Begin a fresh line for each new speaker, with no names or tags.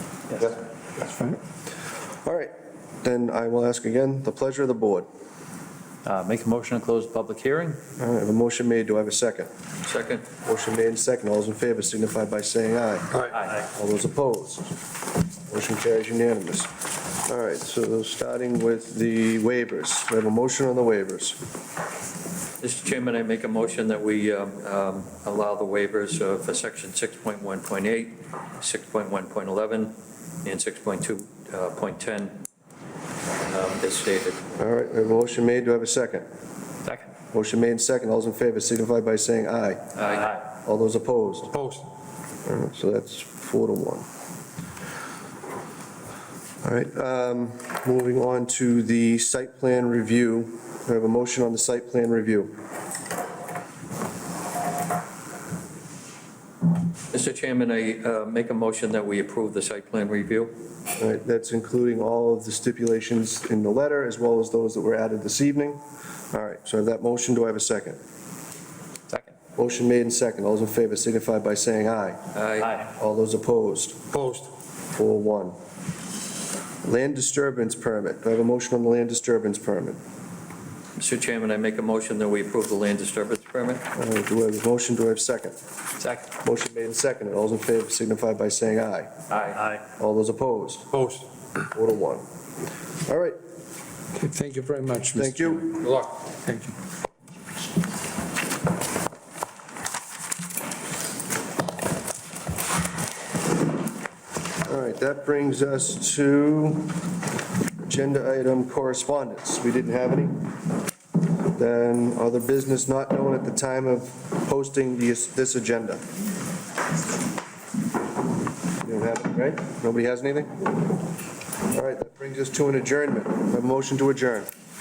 Yes.
That's fine.
All right, then I will ask again, the pleasure of the board.
Uh, Make a motion to close the public hearing?
All right, I have a motion made, do I have a second?
Second.
Motion made and second, all those in favor signify by saying aye.
Aye.
All those opposed? Motion carries unanimous. All right, so starting with the waivers, we have a motion on the waivers.
Mr. Chairman, I make a motion that we um, um, allow the waivers uh, for section 6.1.8, 6.1.11, and 6.2.10 uh, um, as stated.
All right, we have a motion made, do I have a second?
Second.
Motion made and second, all those in favor signify by saying aye.
Aye.
All those opposed?
Opposed.
All right, So that's four to one. All right, um, moving on to the site plan review. We have a motion on the site plan review.
Mr. Chairman, I uh, make a motion that we approve the site plan review?
All right, that's including all of the stipulations in the letter as well as those that were added this evening. All right, so I have that motion, do I have a second?
Second.
Motion made and second, all those in favor signify by saying aye.
Aye.
All those opposed,
Opposed.
four one. Land disturbance permit, do I have a motion on the land disturbance permit?
Mr. Chairman, I make a motion that we approve the land disturbance permit?
All right, do I have a motion, do I have a second?
Second.
Motion made and seconded. All those in favor signify by saying aye.
Aye.
All those opposed,
Opposed.
four to one. All right,
Thank you very much. Mr.
thank you.
Good luck. Thank you.
All right, that brings us to agenda item correspondence. We didn't have any. Then other business not known at the time of posting this, this agenda. You don't have any, right? Nobody has anything? All right, that brings us to an adjournment. A motion to adjourn.